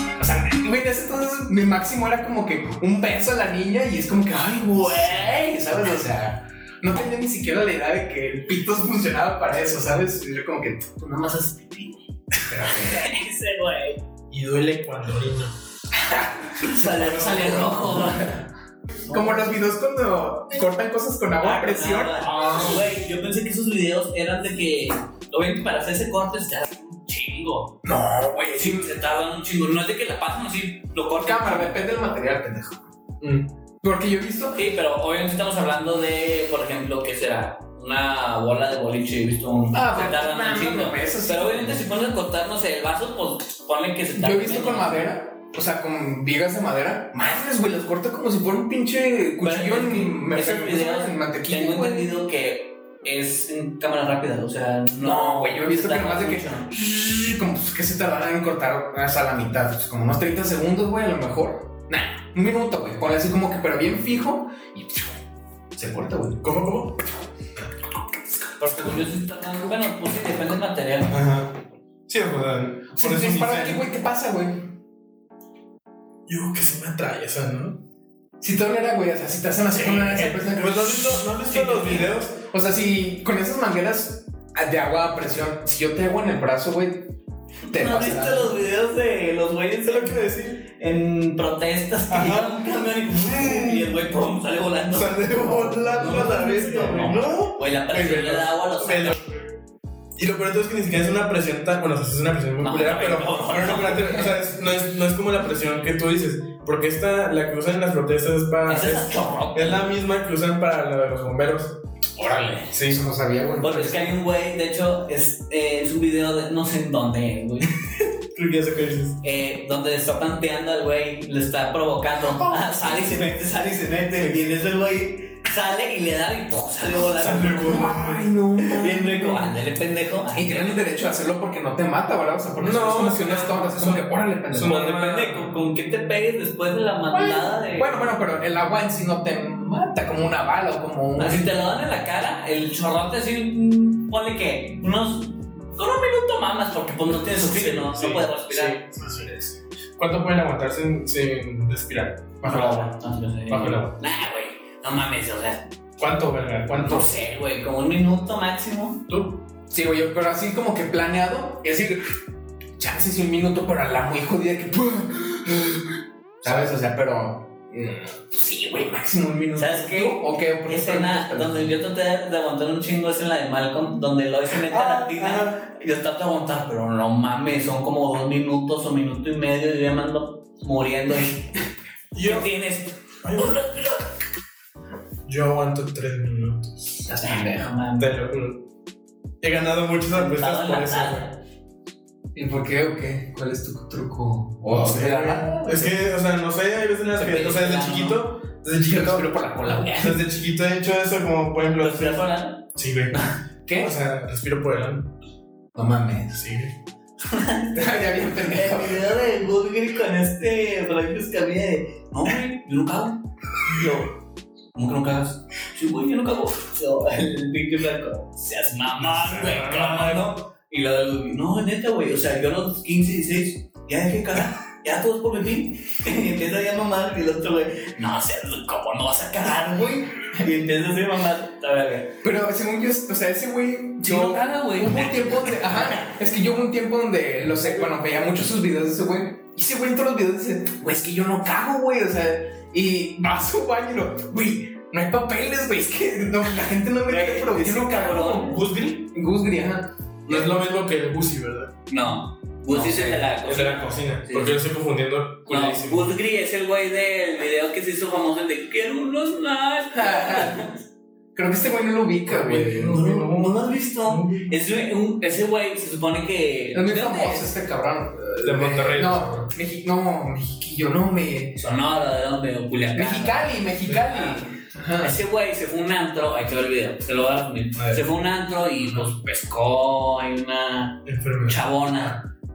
o sea, güey, güey, en ese entonces mi máximo era como que un beso a la niña y es como que, ay, güey, ¿sabes? O sea, no tenía ni siquiera la idea de que el pitos funcionaba para eso, ¿sabes? Y yo como que, tú nada más haces pipí, güey. Pero, güey, Ese güey. Y duele cuando orina. Sale, sale rojo. como los videos cuando cortan cosas con agua a presión. Ah, Güey, yo pensé que esos videos eran de que, obviamente, para hacer ese corte se tarda un chingo. No, güey, Sí, se tardan un chingo. No es de que la pasan así, lo cortan. Cámara, depende del material, pendejo. Mm. Porque yo he visto. Sí, pero obviamente estamos hablando de, por ejemplo, ¿qué será? Una bola de boliche, he visto un. Ah, se pero tardan no, un no, chingo. no, eso sí. Pero obviamente, si pones a cortar, no sé, el vaso, pues ponle que se Yo tarda. he visto con menos. madera. O sea, con vigas de madera. Madres, güey, los corta como si fuera un pinche cuchillo Bueno, es que en, me- esos me- videos en mantequilla. Tengo güey. entendido que es en cámara rápida, o sea, no. No, güey, yo he visto se que tarda nomás de que- mucho. Shhh, Como pues, que se tardarán en cortar hasta la mitad. Pues como unos 30 segundos, güey, a lo mejor. Nah, un minuto, güey. Ponle así como que, pero bien fijo. Y se corta, güey. ¿Cómo, cómo? Porque pues, yo sí está tan- Bueno, pues sí, depende del material. Ajá. Sí, o sea, Si por eso te pues, para dicen- aquí, güey, ¿qué pasa, güey? Yo creo que sí me atrae esa, ¿no? Si te era, güey, o sea, si te hacen así con una de esas personas que- Pues no has visto, no has visto Sí. los videos. O sea, si con esas mangueras de agua a presión, si yo te hago en el brazo, güey, te ¿No vas has a visto dar- los videos de los güeyes ¿Qué es lo que iba a decir? en protestas que Ajá. llevan un camión y, y el güey pum, sale volando? Sale volando a la vez, no, cabrón, ¿no? Güey, la presión Veloz. le da agua a los Veloz. Y lo peor de todo es que ni siquiera es una presión tan. Bueno, o sea, sí es una presión muy No, culera, no, pero. no, pero no, espérate, o sea, es- no, es, no es como la presión que tú dices. Porque esta, la que usan en las protestas es para. Esa es la Es, chorro. es la misma que usan para lo de los bomberos. Órale. Sí. Eso no sabía, güey. Porque es que hay un güey, de hecho, es, eh, es un video de no sé en dónde, güey. Creo que ya sé qué dices. eh, donde está planteando al güey, le está provocando. Oh. Ah, sale y se mete, sale y se mete. Y en eso el güey sale y le da y ¡pum! sale volando. Sale volando. no. Bien rico, ándale, pendejo. Y Ay, tienen el derecho a hacerlo porque no te mata, ¿verdad? O sea, porque No, es como o que sea, unas tontas, es como que órale, pendejo. son- pues depende con, con qué te pegues después de la mandada de. Bueno, bueno, pero el agua en sí no te mata como una bala o como un. Así te lo dan en la cara, el chorrote así, mm, ponle que unos. Con un minuto mamas, porque pues no tienes oxígeno, no puedes respirar. sí, sí, sí. ¿Cuánto pueden aguantar sin, sin respirar? Bajo el agua. Bajo el agua. Nah, güey, no mames, o sea, ¿Cuánto, verga? no ¿Cuánto? sé, güey, como un minuto máximo. ¿Tú? Sí, güey, pero así como que planeado. Es decir, chance si un minuto, pero a la muy jodida que. ¿Sabes? O sea, pero. mm, Sí, güey, máximo un minuto. ¿Sabes qué? ¿Tú? ¿O qué? ¿Por pues, qué escena preguntas? donde yo traté de aguantar un chingo es en la de Malcolm, donde Lois se mete Ah, a la tina y yo trato de aguantar, pero no mames, son como dos minutos o minuto y medio y yo me ando muriendo. Y, ¿Qué Yo, tienes? yo aguanto tres minutos. Estás pendejo. No mames. Te lo juro. He ganado muchas apuestas Estaba en por la eso, güey. sala. ¿Y por qué o qué? ¿Cuál es tu truco? No O sé, de la mano? güey. Es que, o sea, no sé, hay veces en las Se que, pega o sea, desde la mano. chiquito, desde Yo chiquito, respiro por la cola, güey. desde chiquito he hecho eso como, por ejemplo, ¿Lo estás hablando? sí, güey. ¿Qué? O sea, respiro por el ano, No mames. sí, güey. ya bien pendejo. video de Google con este Frank Escamilla de No, güey, yo no cago. Yo, ¿Cómo que no cagas? Sí, güey, yo no cago. No, el pinche blanco. Seas mamón, güey, cómo no. Y lo del Luis, no, neta, güey. O sea, yo a los 15, 16, ya dejé de cagar. Ya todos por mí. Y empieza ya a mamar. Y el otro, güey, no, o sea, ¿cómo no vas a cagar, güey? Y empieza a hacer mamar. A ver, güey. Pero según yo, o sea, ese güey. Sí, no caga, güey. Hubo un tiempo donde. Ajá. Es que yo hubo un tiempo donde lo sé. Bueno, veía muchos sus videos de ese güey. Y ese güey en todos los videos dice, güey, es que yo no cago, güey. O sea, y va a su baño y lo, güey, no hay papeles, güey. Es que no, la gente no me Güey, cree, pero yo ese no cabrón. cago. Gusgri Gusgri, ajá. no es lo mismo que el Gusi, ¿verdad? No, pues Gus No, es el de la Es de cocina. la cocina, Sí. porque yo estoy confundiendo No, culerísimo. Gus Gris es el güey del video que se hizo famoso el de Quiero unos más. Creo que este güey no lo ubica, güey. No, no, ¿No lo has visto? Ese un- ese güey se supone que. Es muy ¿De dónde famoso es? este cabrón. De Monterrey. No, Mexi no, Mexiquillo, no, me. Sonora, ¿de dónde? O Culiacán. Mexicali, Mexicali. Ajá. Ese güey se fue a un antro, hay que ver el video, se lo voy a resumir. A ver. Se fue a un antro y pues pescó a una Enfermedad. chabona.